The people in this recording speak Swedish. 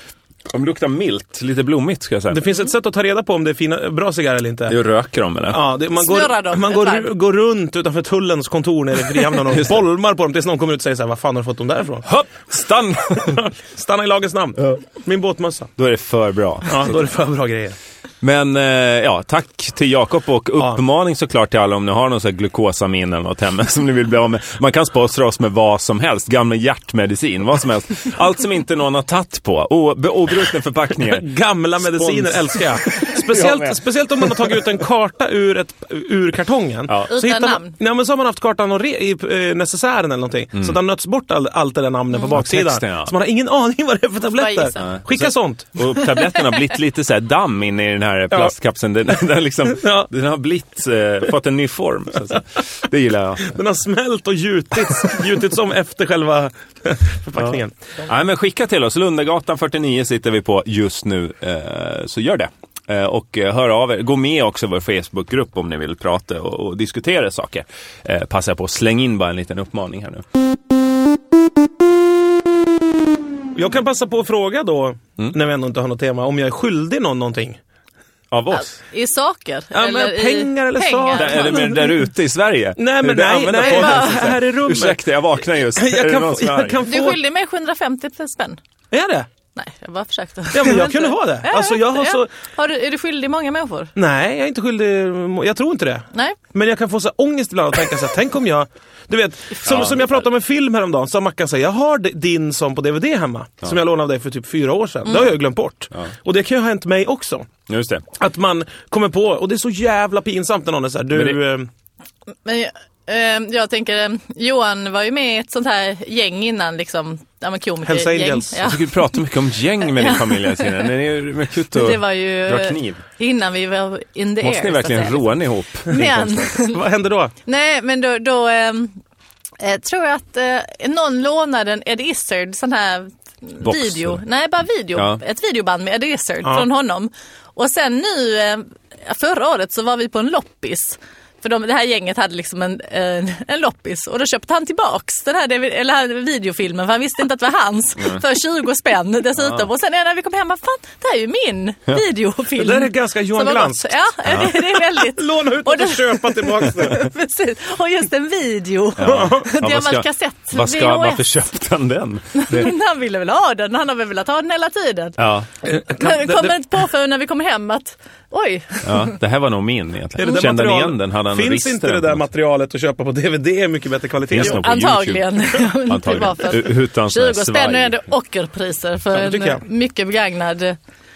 De luktar milt, lite blommigt ska jag säga. Det finns ett sätt att ta reda på om det är fina, bra cigarrer eller inte. Jag röker dem eller? Ja, det, man går, Snurrar dem man ett går, varv. går runt utanför tullens kontor nere i Frihamnen och bolmar på dem tills någon kommer ut och säger så här, vad fan har du fått dem därifrån? Hopp, stanna! Stanna i lagens namn. Min båtmössa. Då är det för bra. Ja, då är det för bra grejer. Men eh, ja, tack till Jakob och uppmaning såklart till alla om ni har någon sån här glukosamin eller något hemma som ni vill bli av med. Man kan sponsra oss med vad som helst, gamla hjärtmedicin, vad som helst. Allt som inte någon har tagit på, O- obrutna förpackningar. Gamla mediciner Spons. älskar jag. Speciellt, speciellt om man har tagit ut en karta ur, ett, ur kartongen. Ja. Så Utan hittar man, namn. Nej, men så har man haft kartan och re, i eh, necessären eller någonting. Så att den nöts bort all, allt det där namnet på baksidan. texten, Mm. ja. Så man har ingen aning vad det är för gissa. tabletter. Nej. Skicka sånt. Och tabletterna har blivit lite så här damm inne i den här plastkapseln. Den, den, liksom, Ja. den har blivit, eh, fått en ny form. Så att säga. Det gillar jag. Den har smält och gjutits, gjutits om efter själva förpackningen. Nej, men skicka till oss. Lundagatan 49 sitter vi på just nu, eh, så gör det. Eh, Och eh, hör av er. Gå med också i vår Facebookgrupp om ni vill prata och, och diskutera saker. Eh, Passa på att släng in bara en liten uppmaning här nu. Jag kan passa på att fråga då, Mm. när vi ändå inte har något tema, om jag är skyldig någon någonting. Av oss? I saker? Ja, men pengar eller Där, saker. saker? eller men där ute i Sverige? Nej, men Det nej, använda nej, podden, bara så att säga. här i rummet. Ursäkta, jag vaknade just. Är Jag det kan, någon få- som är arg? jag kan Du är få... skyldig mig 750 spänn. Är det? Nej, jag bara försökte. Ja, men jag kunde vara det. Ja, jag Alltså, vet jag det. har så- Har du, är du skyldig många människor? Nej, jag är inte skyldig. Jag tror inte det. Nej. Men jag kan få så här ångest ibland och tänka så här, tänk om jag... Du vet, som, som jag pratade om en film häromdagen, sa Mackan så här, jag har d- din som på DVD hemma, som jag lånade av dig för typ fyra år sedan. Det har jag glömt bort. Och det kan ju ha hänt mig också. Just det. Att man kommer på, och det är så jävla pinsamt när någon är så här, du... Men det- eh, Men jag, eh, jag tänker, eh, Johan var ju med i ett sånt här gäng innan liksom, ja men komiker Hells gäng. Angels. Ja. Jag tycker du pratar mycket om gäng med din familj hela tiden. Det är ju mycket att Det var ju dra kniv. innan vi var in the air. Måste ni så att verkligen säga. råna ihop? Men, eh, Vad händer då? nej men då, då ehm, eh, tror jag att eh, någon lånade en Ed Izzard sån här Box, video, eller? nej bara video, Ja. ett videoband med Ed Izzard från honom. Och sen nu, eh, förra året så var vi på en loppis. För de, det här gänget hade liksom en, en, en loppis och då köpte han tillbaks den här, DV- eller här videofilmen för han visste inte att det var hans för 20 spänn dessutom. Och sen när vi kom hem, vad fan det här är ju min videofilm. Det där är ganska Johan Som har Glans. gått- Ja, Det, det är väldigt. Låna ut Och och, det- köpa tillbaka det. Precis, och just en video. Ja, det vad var ska- en kassett, Vad ska, varför VHS. köpte han den? Det, Men han ville väl ha den, han har väl velat ha den hela tiden. ja, Men vi det- kommer det- inte på förrän när vi kommer hem att oj, ja, det här var nog min Är egentligen. det där Kände ni material- igen den? Hade han Finns rister inte det den på där något materialet att köpa på DVD i mycket bättre kvalitet? Finns nog. på antagligen. det var Antagligen. för U- Utan sån här 20 spänn nu svaj. är det ockerpriser för Ja, det tycker en eh, jag. mycket begagnad.